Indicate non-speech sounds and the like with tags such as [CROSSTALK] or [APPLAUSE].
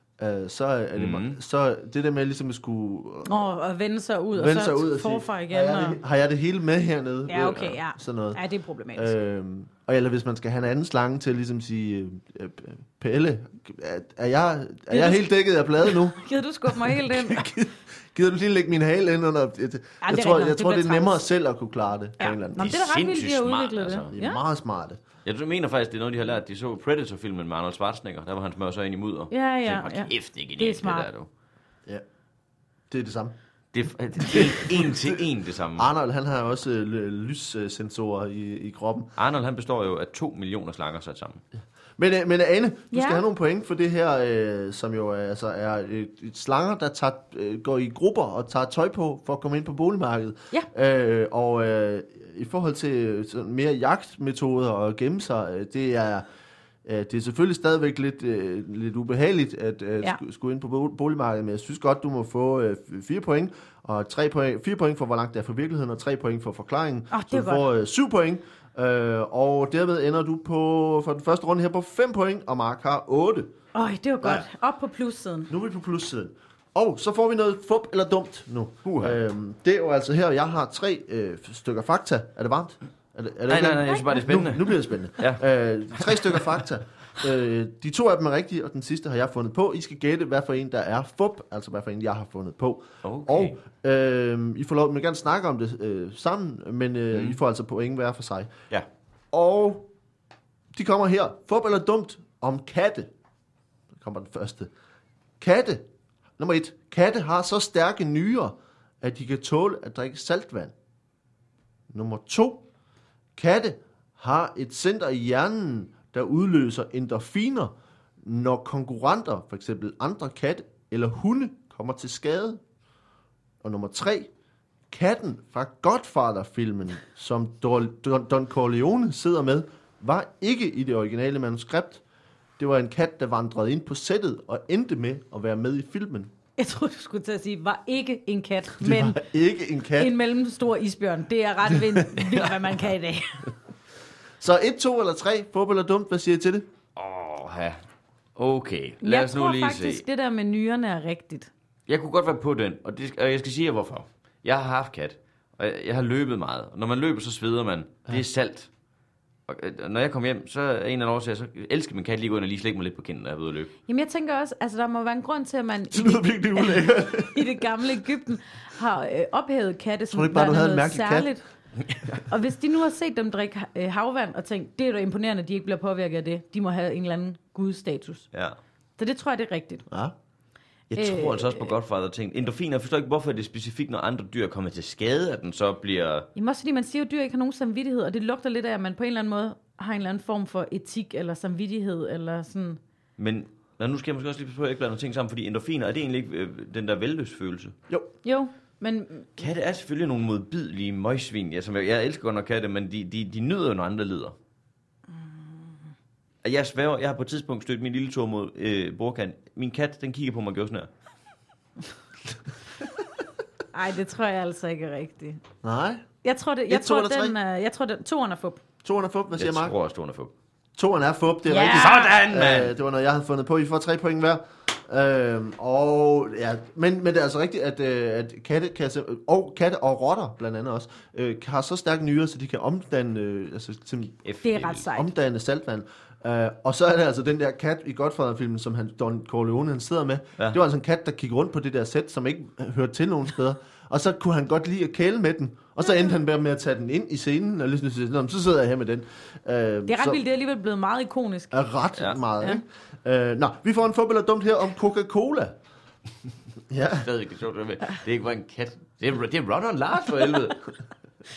øh, så er det, mm. så det der med ligesom at skulle Nå, og vende sig ud, vende og så sig ud og forfra igen. har, jeg Og... det, har jeg det hele med hernede? Ja, okay, ja. Sådan noget. Ja, det er problematisk. Øhm, og eller hvis man skal have en anden slange til at ligesom sige, øh, øh, Pelle, er, er jeg, er jeg helt dækket af blade [LAUGHS] nu? Gider du skubbe mig helt [LAUGHS] ind? Gider du lige lægge min hale ind under... Et, jeg, er tror, rigtigt, jeg det tror, det bliver er nemmere træls. selv at kunne klare det. Ja. På en eller anden. Nå, måde. men det er da ret vildt, sindssygt de har smart, udviklet det. altså. De er Ja. meget smarte. Jeg mener faktisk, det er noget, de har lært. De så Predator-filmen med Arnold Schwarzenegger. Der var han smør så ind i mudder. Ja, ja, Jeg tænkte, ja. "Hold kæft, det er genialt, Det er det, smart. der, du. Ja. Det er det samme. Det er, det er en til en det samme. Mm. Arnold, han har også øh, l- lyssensorer i, i kroppen. Arnold, han består jo af to millioner slanger sat sammen. Men, øh, men Ane, du ja. Ja. skal have nogle point for det her, øh, som jo øh, altså er et, et slanger, der tager, øh, går i grupper og tager tøj på for at komme ind på boligmarkedet. Ja. Øh, og øh, i forhold til øh, sådan mere jagtmetoder og gemme sig, øh, det er... øh, Det er selvfølgelig stadigvæk lidt, øh, lidt ubehageligt at øh, Ja. ja. skulle ind på bo- boligmarkedet, men jeg synes godt, du må få øh, 4 point, og 3 point, 4 point for, hvor langt det er fra virkeligheden, og 3 point for forklaringen. Åh, Ah, det så er du får øh, 7 point, øh, og derved ender du på, for den første runde her på 5 point, og Mark har 8. Øj, det var godt. Op på plussiden. [LAUGHS] Nu er vi på plussiden. Og så får vi noget fup eller dumt nu. Uha. Øhm, det er jo altså her, jeg har tre øh, stykker fakta. Er det varmt? Er det, er det Nej, ikke- nej, nej, jeg synes bare, det er spændende. Nu, nu bliver det spændende. ja. øh, tre stykker fakta. Øh, de to af dem er rigtige, og den sidste har jeg fundet på. I skal gætte, hvad for en der er fup, altså hvad for en jeg har fundet på. Okay. Og øh, I får lov, at gerne snakke om det øh, sammen, men øh, mm. I får altså point hver for sig. Ja. Og de kommer her. Fup eller dumt om katte. Der kommer den første. Katte. Nummer et. Katte har så stærke nyrer, at de kan tåle at drikke saltvand. Nummer to. Katte har et center i hjernen, der udløser endorfiner, når konkurrenter, f.eks. andre katte eller hunde, kommer til skade. Og nummer tre, katten fra Godfather-filmen, som Don, Don, Don Corleone sidder med, var ikke i det originale manuskript. Det var en kat, der vandrede ind på sættet og endte med at være med i filmen. Jeg troede, du skulle til at sige, var ikke en kat, [LAUGHS] Det men var ikke en kat. en mellemstor isbjørn. Det er ret vildt, vildt, hvad man kan i dag. Så et, to eller tre, fodbold eller dumt, hvad siger I til det? Åh, ja. Okay, [LAUGHS] lad Jeg os nu tror lige faktisk, se. det der med nyrerne er rigtigt. Jeg kunne godt være på den, og, det, og jeg skal sige jer hvorfor. Jeg har haft kat, og jeg, jeg har løbet meget. Og når man løber, så sveder man. Det er salt. Og, øh, og når jeg kom hjem, så er en eller anden årsag, så elsker min kat lige gå ind og lige slikke mig lidt på kinden, når jeg er ude at løbe. Jamen, jeg tænker også, altså der må være en grund til, at man i Det det, lyder virkelig ulækkert. [LAUGHS] i det gamle Ægypten har øh, ophævet katte, som Tror du ikke bare, du værende havde en noget mærkelig kat? [LAUGHS] og hvis de nu har set dem drikke øh, havvand og tænkt, det er da imponerende, at de ikke bliver påvirket af det. De må have en eller anden gudstatus. Ja. Så det tror jeg, det er rigtigt. Ja. Jeg tror øh, altså også på Godfather ting. Endorfiner, jeg forstår ikke, hvorfor det er specifikt, når andre dyr kommer til skade, at den så bliver... Jamen også fordi man siger, at dyr ikke har nogen samvittighed, og det lugter lidt af, at man på en eller anden måde har en eller anden form for etik eller samvittighed, eller sådan... Men Nå, nu skal jeg måske også lige passe på, at jeg ikke blander ting sammen, fordi endorfiner, er det egentlig ikke øh, den der velløsfølelse? Jo, Jo, men Katte er selvfølgelig nogle modbydelige møgsvin. Jeg, som jeg, jeg elsker godt nok katte, men de, de, de nyder, når andre lider. Og Jeg sværger, jeg har på et tidspunkt stødt min lille tur mod øh, bordkant. Min kat, den kigger på mig og gjorde sådan her. nej, det tror jeg altså ikke er rigtigt. nej. Jeg tror, det, jeg Et, to tror, eller tre? den, er, jeg tror den, toren er fup. Toren er fup, hvad siger Jeg Mark? tror også, hun er fup. Toren er fup, det er Ja! rigtigt. Sådan, mand! Øh, det var noget, jeg havde fundet på. I får tre point hver. Øhm, og, ja, men, men det er altså rigtigt, at, øh, at katte, kan, sim- og katte og rotter blandt andet også, øh, har så stærke nyrer, så de kan omdanne, øh, altså, simpelthen F- Det er ret sejt. omdanne saltvand. Øh, og så er det altså den der kat i Godfather-filmen, som han, Don Corleone han sidder med. Ja. Ja. Det var altså en kat, der gik rundt på det der sæt, som ikke øh, hørte til nogen steder. Og så kunne han godt lide at kæle med den. Og så endte han bare med at tage den ind i scenen, og ligesom sige, "Nå, men så sidder jeg her med den. Øh, Det er ret vildt, det er alligevel blevet meget [LAUGHS] ikonisk. er ret Ja. ja. meget. Ja. Øh, nå, vi får en fodbold dumt her om Coca-Cola. ja, Det er ikke sjovt, det er med. Det er ikke bare en kat. Det er, det er Ron Lars for helvede.